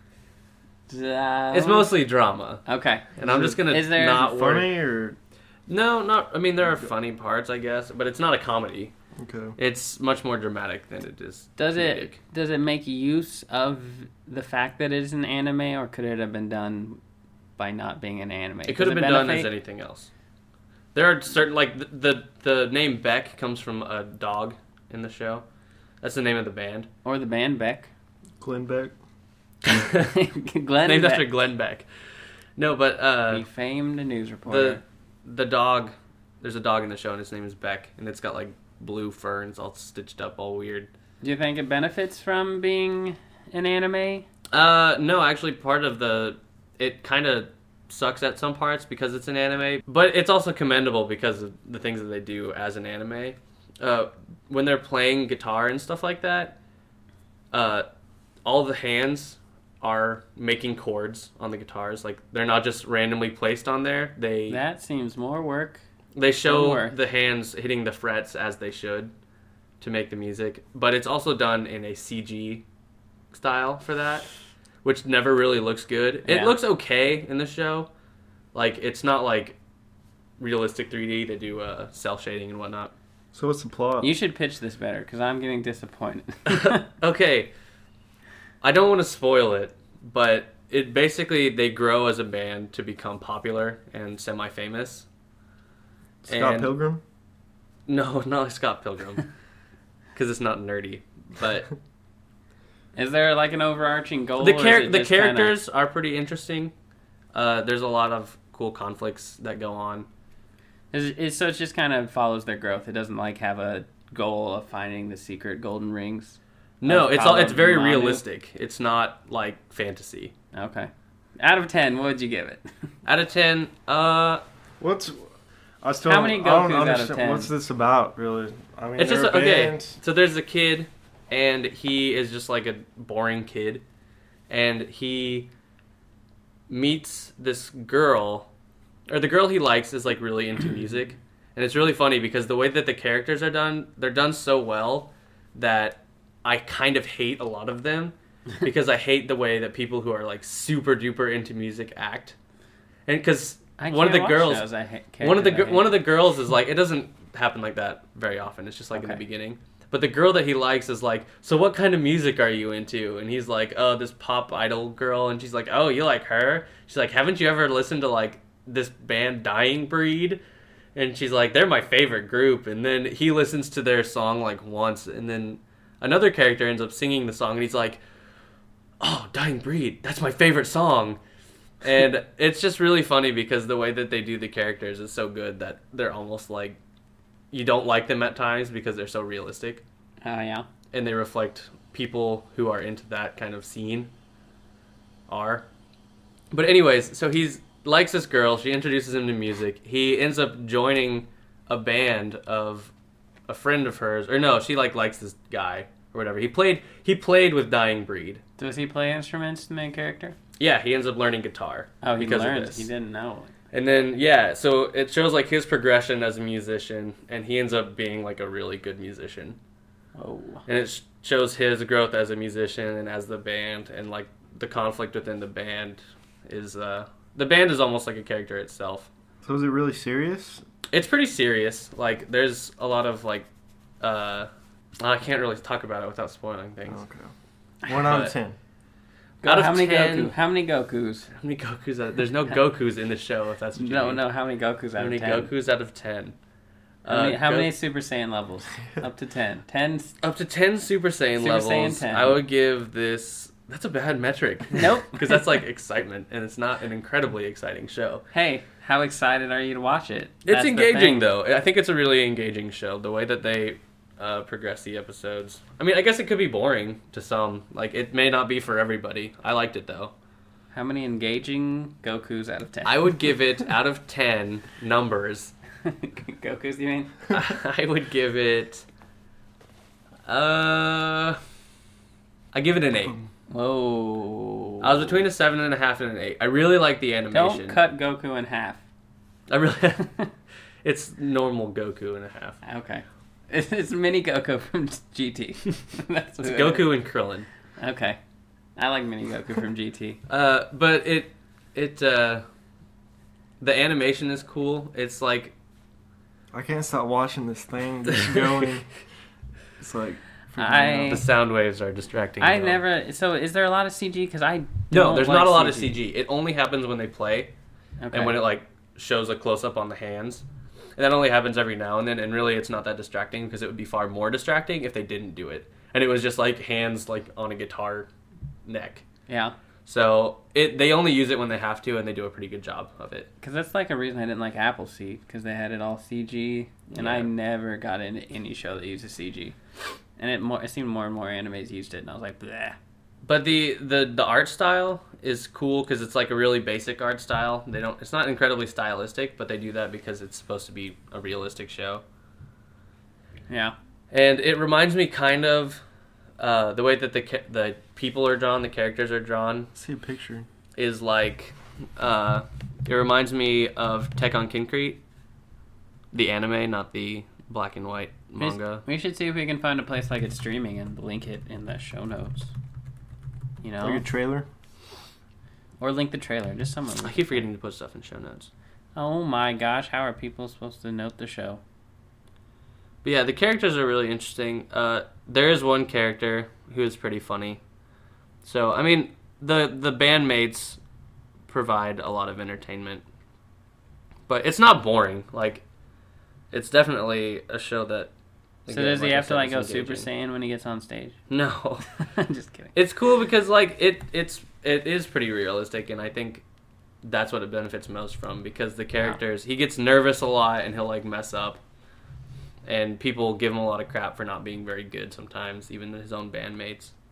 it's mostly drama, okay. and I'm just gonna Is there- not worry. Funny or No, not. I mean, there are funny parts, I guess, but it's not a comedy. okay? It's much more dramatic than it is. Does comedic. it does it make use of the fact that it is an anime, or could it have been done by not being an anime? It could have Does been done as benefit- anything else. There are certain like the, the the name Beck comes from a dog in the show. That's the name of the band. or the band Beck, Glenn Beck. Glenn Named Beck, after Glenn Beck. No, but uh, the famed news the reporter. the dog. There's a dog in the show, and his name is Beck, and it's got like blue ferns all stitched up, all weird. Do you think it benefits from being an anime? Uh, no, actually, part of the it kind of sucks at some parts because it's an anime, but it's also commendable because of the things that they do as an anime. Uh, when they're playing guitar and stuff like that, uh, all the hands are making chords on the guitars. Like they're not just randomly placed on there. They That seems more work. they show Sure. the hands hitting the frets as they should to make the music, but it's also done in a CG style for that, which never really looks good. It Yeah. looks okay in the show. Like it's not like realistic 3D. They do uh, cell shading and whatnot. So what's the plot? You should pitch this better because I'm getting disappointed. okay. I don't want to spoil it, but it basically they grow as a band to become popular and semi-famous. Scott and- Pilgrim. No, not like Scott Pilgrim, because it's not nerdy. But is there like an overarching goal? the or is char- it the just kinda- characters are pretty interesting. Uh, there's a lot of cool conflicts that go on. Is, is, so it just kind of follows their growth. It doesn't like have a goal of finding the secret golden rings. No, Of it's all it's Paolo very Manu. realistic. It's not like fantasy. Okay. Out of ten, what would you give it? Out of ten, uh, What's I still How many I don't Gokus out of understand 10? what's this about really. I mean, it's they're just a okay. band. So there's a kid, and he is just like a boring kid, and he meets this girl, or the girl he likes is like really into music, and it's really funny because the way that the characters are done, they're done so well that I kind of hate a lot of them because I hate the way that people who are like super duper into music act, and because I one of can't the watch girls those. I ha- one of the characters I gir- one hate. of the girls is like it doesn't happen like that very often. It's just like in the Okay. beginning. But the girl that he likes is like, so what kind of music are you into? And he's like, oh, this pop idol girl. And she's like, oh, you like her? She's like, haven't you ever listened to like this band Dying Breed? And she's like, they're my favorite group. And then he listens to their song like once, and then another character ends up singing the song, and he's like, oh, Dying Breed, that's my favorite song. And it's just really funny because the way that they do the characters is so good that they're almost like you don't like them at times because they're so realistic Oh yeah. and they reflect people who are into that kind of scene are. But anyways, so he's likes this girl, she introduces him to music. He ends up joining a band of a friend of hers or no, she like likes this guy or whatever. He played he played with Dying Breed. Does he play instruments? The main character. Yeah, he ends up learning guitar. Oh, he because of learns. this. He didn't know. And then yeah, so it shows like his progression as a musician, and he ends up being like a really good musician. Oh. And it sh- shows his growth as a musician and as the band, and like the conflict within the band is uh the band is almost like a character itself. So is it really serious? It's pretty serious. Like there's a lot of like uh I can't really talk about it without spoiling Oh, things. Okay. One out But- of ten. Go- Out of how many 10 Goku? How many Gokus? How many Goku's? Out- there's no Goku's in the show if that's what you No, mean. no. How many Gokus How out many of ten? Goku's out of ten? How, many, Uh, how Go- many Super Saiyan levels? Up to ten. Ten. up to 10 super saiyan Super levels Saiyan 10. i would give this that's a bad metric Nope. because that's like excitement and it's not an incredibly exciting show Hey, how excited are you to watch it? it's That's the engaging thing. though i think it's a really engaging show the way that they uh, progress the episodes i mean i guess it could be boring to some like it may not be for everybody i liked it though How many engaging Gokus out of ten? i would give it out of 10 numbers Gokus, you mean? i would give it uh i give it an 8 Whoa. I was between a seven and a half and an eight. I really like the animation. Don't cut Goku in half. I really. It's normal Goku and a half. Okay. It's, it's Mini Goku from GT. That's It's who it Goku and Krillin. is. Okay. I like Mini Goku from GT. Uh, but it it uh, the animation is cool. It's like I can't stop watching this thing just going. it's like freaking me I the sound waves are distracting. I you. never. So is there a lot of CG? Because I No, don't there's like not a lot of CG. It only happens when they play Okay. and when it like shows a close up on the hands. And that only happens every now and then and really it's not that distracting because it would be far more distracting if they didn't do it. And it was just like hands like on a guitar neck. yeah, So it they only use it when they have to and they do a pretty good job of it. because that's like a reason I didn't like Appleseed because they had it all CG, and I Yeah. never got into any show that uses CG. And it more it seemed more and more animes used it, and I was like, bleh. But the the the art style is cool because it's like a really basic art style. They don't. It's not incredibly stylistic, but they do that because it's supposed to be a realistic show. Yeah. And it reminds me kind of uh, the way that the ca- the people are drawn, the characters are drawn, see a picture. is like uh, it reminds me of Tech on Concrete, the anime, not the black and white We s- manga. We should see if we can find a place like it's streaming and link it in the show notes. You know, Like a trailer. or link the trailer. Just someone. I keep forgetting to put stuff in show notes. Oh my gosh, how are people supposed to note the show? But yeah, the characters are really interesting. Uh, there is one character who is pretty funny. So I mean, the the bandmates provide a lot of entertainment, but it's not boring. Like, it's definitely a show that. so again, does he I have said, to like is go Super engaging. Saiyan when he gets on stage? No, Just kidding. it's cool because like it it's it is pretty realistic, and I think that's what it benefits most from because the characters he gets nervous a lot and he'll like mess up, and people give him a lot of crap for not being very good sometimes, even his own bandmates.